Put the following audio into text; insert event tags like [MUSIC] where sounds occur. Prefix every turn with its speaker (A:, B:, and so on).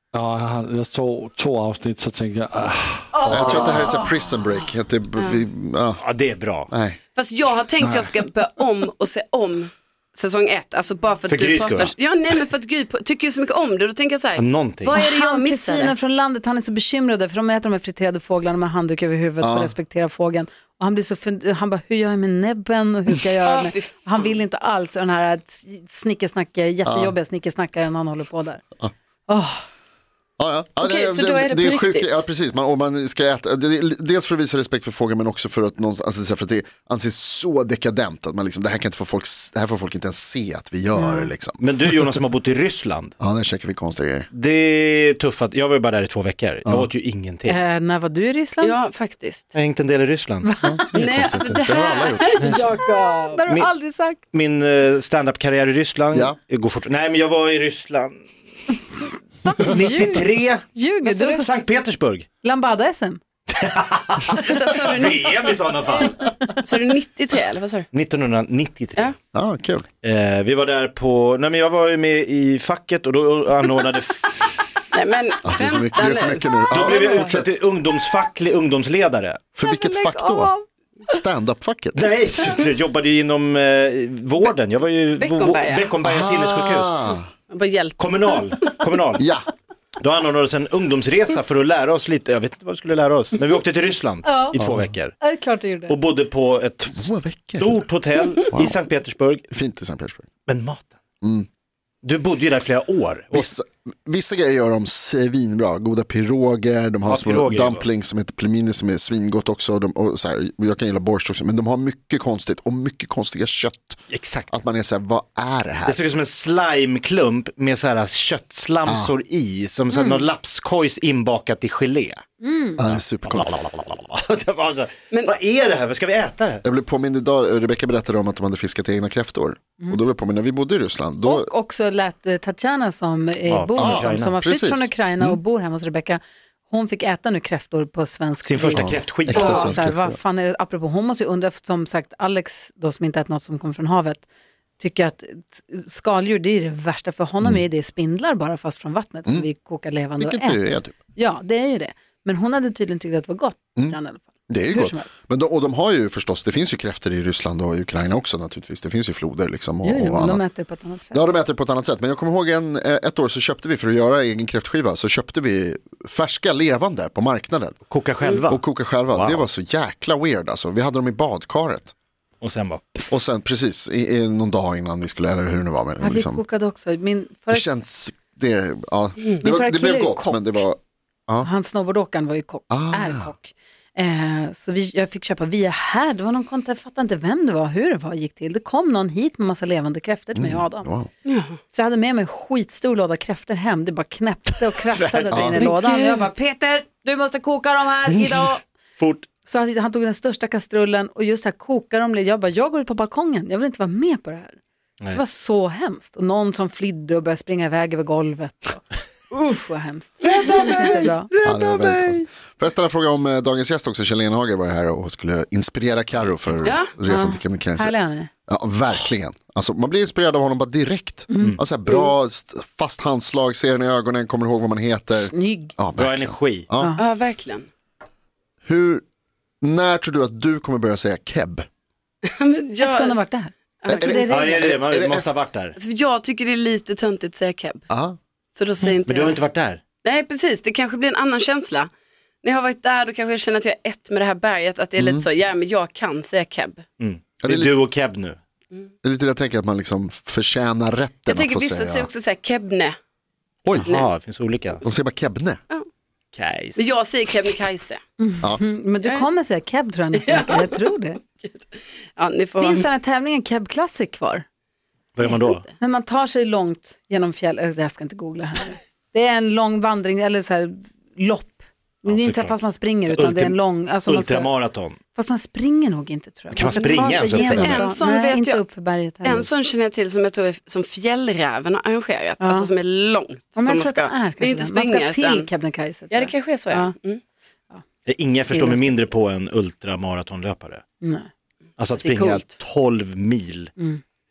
A: Ja, jag, har, jag såg två avsnitt, så tänkte jag, ah,
B: Jag tror att det här är så här prison break. Att det, vi, ja,
C: Ja, det är bra.
B: nej.
D: Fast jag har tänkt att jag ska börja om och se om säsong ett. Alltså bara för att
C: För
D: du
C: Grys
D: pratar.
C: skull?
D: Ja, nej men för att Gry p- tycker ju så mycket om det. Då tänker jag så här.
C: Någonting.
D: Vad är det jag
E: han, kusinen
D: missade?
E: från landet, han är så bekymrad där, för de äter de här friterade fåglarna med handduk över huvudet för att respektera fågeln. Och han blir så fund- han bara, hur gör jag med näbben och hur ska jag göra med...
D: fy
E: Och Han vill inte alls den här s- snickesnacke, jättejobbiga snickersnackaren han håller på där.
B: Ja, ja. ja
D: Okej, så då är det på
B: sjukt.
D: riktigt.
B: Ja, precis. Man, och man ska äta, det, det- dels för att visa respekt för fågeln men också för att, någonstans- alltså, så här, för att det anses så dekadent. Att man liksom, det, här kan inte få folk, det här får folk inte ens se att vi gör. Liksom.
C: Men du Jonas som har bott i Ryssland,
B: Ja, där käkar vi konstiga grejer.
C: det är tufft att, jag var ju bara där i två veckor, jag åt ju ingenting.
E: Eh, när var du i Ryssland?
D: Ja, faktiskt.
C: Jag har hängt en del i Ryssland.
D: Nej, alltså det här.
E: Jakob. Det har du
C: Min-
E: aldrig sagt.
C: min eh, stand-up-karriär i Ryssland.
B: Ja.
C: Jag Går fort. Nej, men jag var i Ryssland 93,
E: Ljuger du? Alltså,
C: Sankt Petersburg.
E: Lambada-SM?
D: Sluta, sa du, ni-
C: VM i sådana fall.
D: sa du 93 eller vad sa du?
C: 1993.
D: Ja.
B: Ja, kul.
C: Eh, vi var där på, nej men jag var ju med i facket och då anordnade, f-
D: Nej men
B: Alltså, det, är så mycket,
D: vänta
B: det är så
D: nu.
B: mycket nu.
C: då
B: Ja,
C: blev jag utsedd
B: fortsätt.
C: till ungdomsfacklig ungdomsledare.
B: För vilket fack då? Stand-up-facket?
C: Nej, jag jobbade ju inom eh, vården, jag var ju
D: Beckomberga.
C: Beckomberga, Beckomberga sinnessjukhus.
B: Ah,
D: Jag Bara hjälp.
C: Kommunal, kommunal.
B: ja,
C: Då anordnades en ungdomsresa för att lära oss lite, jag vet inte vad vi skulle lära oss, men vi åkte till Ryssland i två veckor.
E: Ja, det är klart du gjorde.
C: Och bodde på ett
B: två veckor.
C: stort hotell i Sankt Petersburg,
B: Fint i Sankt Petersburg.
C: men maten. Du bodde ju där flera år. Och
B: Vissa, vissa grejer gör de svinbra, goda piroger, de har
C: Ja,
B: små
C: piroger är
B: dumplings som heter plimini som är svingott också. De, och så här, jag kan gilla borscht också, men de har mycket konstigt och mycket konstiga kött.
C: Exakt.
B: Att man är så här, vad är det
C: Det
B: här?
C: såg ut som en slimeklump med så här köttslamsor i, som så
E: Mm.
C: här någon lapskojs inbakat i gelé. [LAUGHS]
B: Ah, superkonstigt.
C: Det var så här,
D: Men-
C: Vad är det här? Vad ska vi äta det här?
B: Jag blev påmind idag, Rebecka berättade om att de hade fiskat egna kräftor. Och då blev jag påmind, när vi bodde i Ryssland, då,
E: Mm. Och också lät eh, Tatjana som eh,
C: Ja, Mm.
E: bor
C: från
E: hos dem,
C: Ukraina.
E: som har flytt
B: Precis.
E: från Ukraina och bor hemma hos Rebecka, hon fick äta nu kräftor på svensk
C: Sin första
E: vis.
C: kräftskiva.
B: Äkta
E: Ja,
B: svensk
E: så här,
B: kräfta.
E: vad fan är det, apropå hon måste ju undra, för som sagt Alex då som inte ätit något som kommer från havet, tycker att s- skaldjur det är det värsta för honom är det spindlar bara fast från vattnet som vi kokar levande
B: Mm. vilket
E: och
B: det
E: äter.
B: ju är typ.
E: Ja, det är ju det. Men hon hade tydligen tyckt att det var gott. Jan, i alla fall.
B: Mm. Det är ju
E: Hur
B: gott.
E: som helst.
B: Men de, och de har ju förstås, det finns ju kräftor i Ryssland och Ukraina också naturligtvis. Det finns ju floder liksom och,
E: Jo, jo,
B: och
E: men de
B: annat.
E: äter det på ett annat sätt.
B: Ja, de äter det på ett annat sätt. Men jag kommer ihåg en, eh, ett år så köpte vi, för att göra egen kräftskiva, så köpte vi färska levande på marknaden.
C: Koka själva.
B: Och
C: Och,
B: koka själva.
C: Wow.
B: Det var så jäkla weird alltså. Vi hade dem i badkaret.
C: sen bara,
B: Och sen precis, i, i, någon dag innan vi skulle, eller hur det nu var.
E: Ja,
B: Men,
E: vi
B: liksom,
E: kokade också. Min
B: det
E: förra,
B: känns, det, ja, det,
E: Min förra
B: var, det
E: kille är
B: blev
E: ju
B: gott
E: kock.
B: men det var,
E: han snowboardåkaren var ju kock, är kock. Eh, så vi, jag fick köpa via här, det var någon kontakt, jag fattar inte vem det var, hur det var, gick till. Det kom någon hit med massa levande kräftor till mig och Adam.
B: wow.
E: Så jag hade med mig en skitstor låda kräftor hem, det bara knäppte och krafsade där inne i
D: Men
E: lådan.
D: gud.
E: Jag bara, Peter, du måste koka dem här idag.
C: fort.
E: Så han, han tog den största kastrullen och just här kokar de. Jag bara, jag går ut på balkongen, jag vill inte vara med på det här. Det var så hemskt. Och någon som flydde och började springa iväg över golvet. Och, usch vad hemskt. Det kändes inte bra.
B: Ja, det var väldigt konstigt. Får jag ställa en fråga om eh, dagens gäst också? Kjell Enhage var ju här och skulle inspirera Karo för resan till Kebnekaise.
E: Härlig han är.
B: Ja, verkligen. Alltså, man blir inspirerad av honom bara direkt.
D: Mm.
B: Alltså, bra, st- fast handslag, ser den i ögonen, kommer ihåg vad man heter.
E: Snygg.
B: Ja,
C: Bra
B: verkligen.
C: energi.
D: Ja verkligen. [LAUGHS]
B: Hur, när tror du att du kommer börja säga keb?
D: Men
E: Efter hon har
D: jag,
E: varit där.
B: Är- är
E: tror
B: det-
E: det är
C: Ja, det är det.
B: Är det-
C: Man måste ha varit där.
D: alltså, jag tycker det är lite töntigt att säga keb.
B: Ja,
D: Så då säger inte
C: Men du har
D: jag.
C: inte varit där.
D: Nej precis, det kanske blir en annan känsla. När jag har varit där då kanske jag känner att jag är ett med det här berget. Att det är
B: Mm.
D: lite så, ja men jag kan säga keb.
B: Ja,
C: Det
B: det är
C: är
B: lite-
C: du och Keb nu.
B: det är lite det jag tänker att man liksom förtjänar rätten
D: Jag tänker
B: att få
D: vissa
B: säga.
D: säger också så här kebne.
B: Oj,
C: Ja, det finns olika.
B: de säger bara kebne.
D: Men jag säger Kebnekaise.
E: Mm, Men du kommer säga keb
D: [LAUGHS]
E: tror jag nästa vecka. Jag tror det.
D: Ja, ni får...
E: Finns den här tävlingen Keb Classic kvar?
C: Vad gör man då?
E: När man tar sig långt genom fjällen. Jag ska inte googla här. nu. Det är en lång vandring eller så här lopp. Men det är inte så här
C: såklart.
E: fast man springer
C: Så
E: utan det är en
C: ultim-
E: lång. Alltså man ska,
C: Ultramaraton.
E: fast man springer nog inte tror jag.
C: Kan man
E: ska
C: springa
E: ta
C: alltså, ens
E: sig
C: upp för
E: igenom
C: den?
E: bra-
D: En sån
E: Nej,
D: Alltså, vet
E: inte
D: jag-
E: upp för berget heller.
D: En sån känner jag till som jag tror är som Fjällräven har arrangerat. Alltså som är långt.
E: Ja, men
D: som
E: jag tror att det är
D: men
E: kanske
D: inte
E: den.
D: springa.
E: Man ska till
D: utan...
E: Kebnekaise. tror
D: Ja det
E: jag.
D: kanske är så
E: Ja.
D: ja. Mm.
C: Det är Ingen förstår mig
E: Stilla-
C: mindre på en ultramaratonlöpare.
E: Nej.
C: Alltså att
D: Det är
C: springa
D: coolt. Mm.
C: 12 mil.